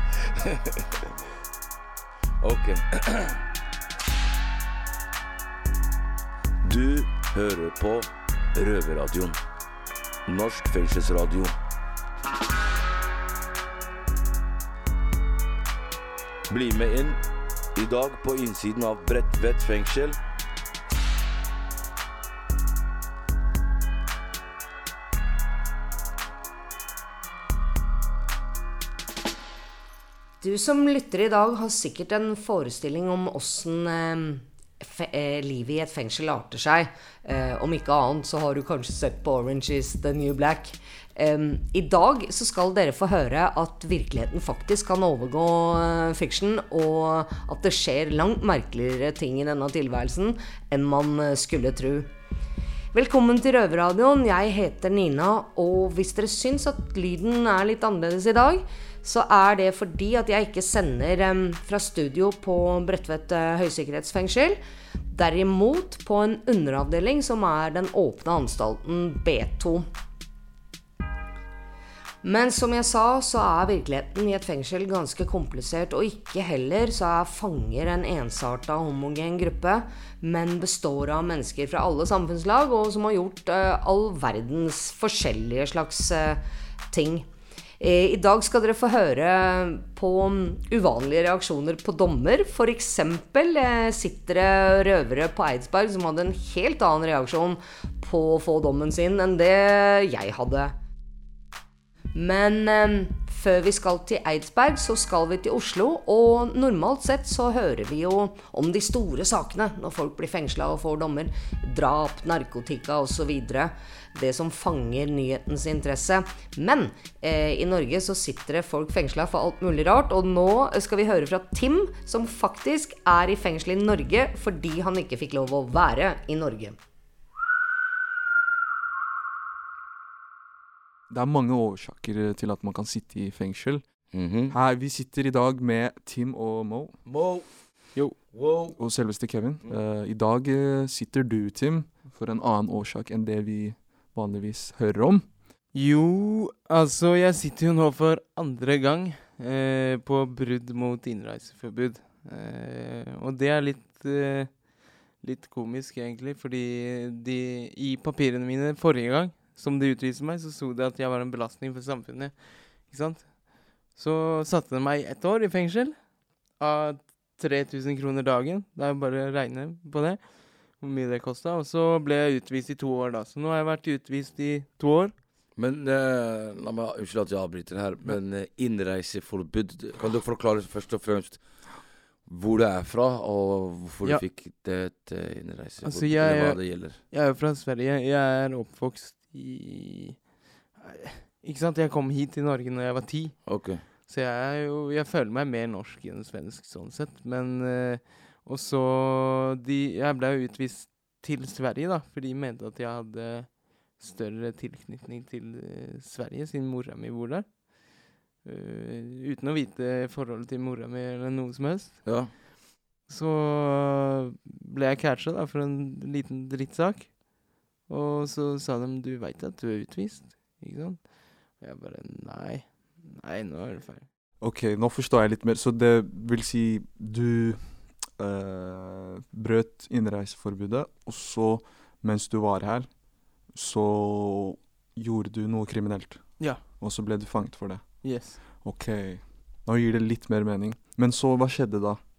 ok. Du hører på Røverradioen. Norsk fengselsradio. Bli med inn i dag på innsiden av Bredtvet fengsel. Du som lytter i dag, har sikkert en forestilling om åssen eh, eh, livet i et fengsel arter seg. Eh, om ikke annet så har du kanskje sett på Orange is the New Black. I dag så skal dere få høre at virkeligheten faktisk kan overgå uh, fiction, og at det skjer langt merkeligere ting i denne tilværelsen enn man skulle tro. Velkommen til Røverradioen. Jeg heter Nina, og hvis dere syns at lyden er litt annerledes i dag, så er det fordi at jeg ikke sender fra studio på Bredtvet uh, høysikkerhetsfengsel. Derimot på en underavdeling som er den åpne anstalten B2. Men som jeg sa, så er virkeligheten i et fengsel ganske komplisert, og ikke heller så er fanger en ensarta, homogen gruppe, men består av mennesker fra alle samfunnslag, og som har gjort uh, all verdens forskjellige slags uh, ting. I dag skal dere få høre på uvanlige reaksjoner på dommer. F.eks. sitter det røvere på Eidsberg som hadde en helt annen reaksjon på å få dommen sin enn det jeg hadde. Men eh, før vi skal til Eidsberg, så skal vi til Oslo. Og normalt sett så hører vi jo om de store sakene når folk blir fengsla og får dommer. Drap, narkotika osv det som fanger nyhetens interesse. Men eh, i Norge så sitter det folk fengsla for alt mulig rart. Og nå skal vi høre fra Tim, som faktisk er i fengsel i Norge fordi han ikke fikk lov å være i Norge. Det er mange årsaker til at man kan sitte i fengsel. Mm -hmm. Her, Vi sitter i dag med Tim og Mo. Mo. Jo. Wow. Og selveste Kevin. Mm. Uh, I dag uh, sitter du, Tim, for en annen årsak enn det vi vanligvis hører om? Jo, altså jeg sitter jo nå for andre gang eh, på brudd mot innreiseforbud. Eh, og det er litt, eh, litt komisk, egentlig, fordi de, i papirene mine forrige gang, som de utviste meg, så sto det at jeg var en belastning for samfunnet. Ikke sant? Så satte de meg ett år i fengsel av 3000 kroner dagen. Det er jo bare å regne på det hvor mye det kosta. Og så ble jeg utvist i to år, da. Så nå har jeg vært utvist i to år. Men eh, la meg Unnskyld at jeg avbryter her, men eh, innreiseforbud Kan du forklare først og fremst hvor du er fra, og hvorfor ja. du fikk det et eh, innreiseforbud? Altså, jeg, eller hva det gjelder? Jeg er jo fra Sverige. Jeg er oppvokst i Ikke sant, jeg kom hit til Norge når jeg var ti. Okay. Så jeg jo Jeg føler meg mer norsk enn svensk sånn sett, men uh, og så de, Jeg ble jo utvist til Sverige, da, for de mente at jeg hadde større tilknytning til uh, Sverige, siden mora mi bor der. Uh, uten å vite forholdet til mora mi eller noe som helst. Ja. Så ble jeg catcha for en liten drittsak. Og så sa de 'du veit at du er utvist', ikke sant? Og jeg bare 'nei, nei, nå er det feil'. Ok, nå forstår jeg litt mer. Så det vil si du øh, brøt innreiseforbudet, og så, mens du var her, så gjorde du noe kriminelt. Ja. Og så ble du fanget for det. Yes. Ok. Nå gir det litt mer mening. Men så, hva skjedde da?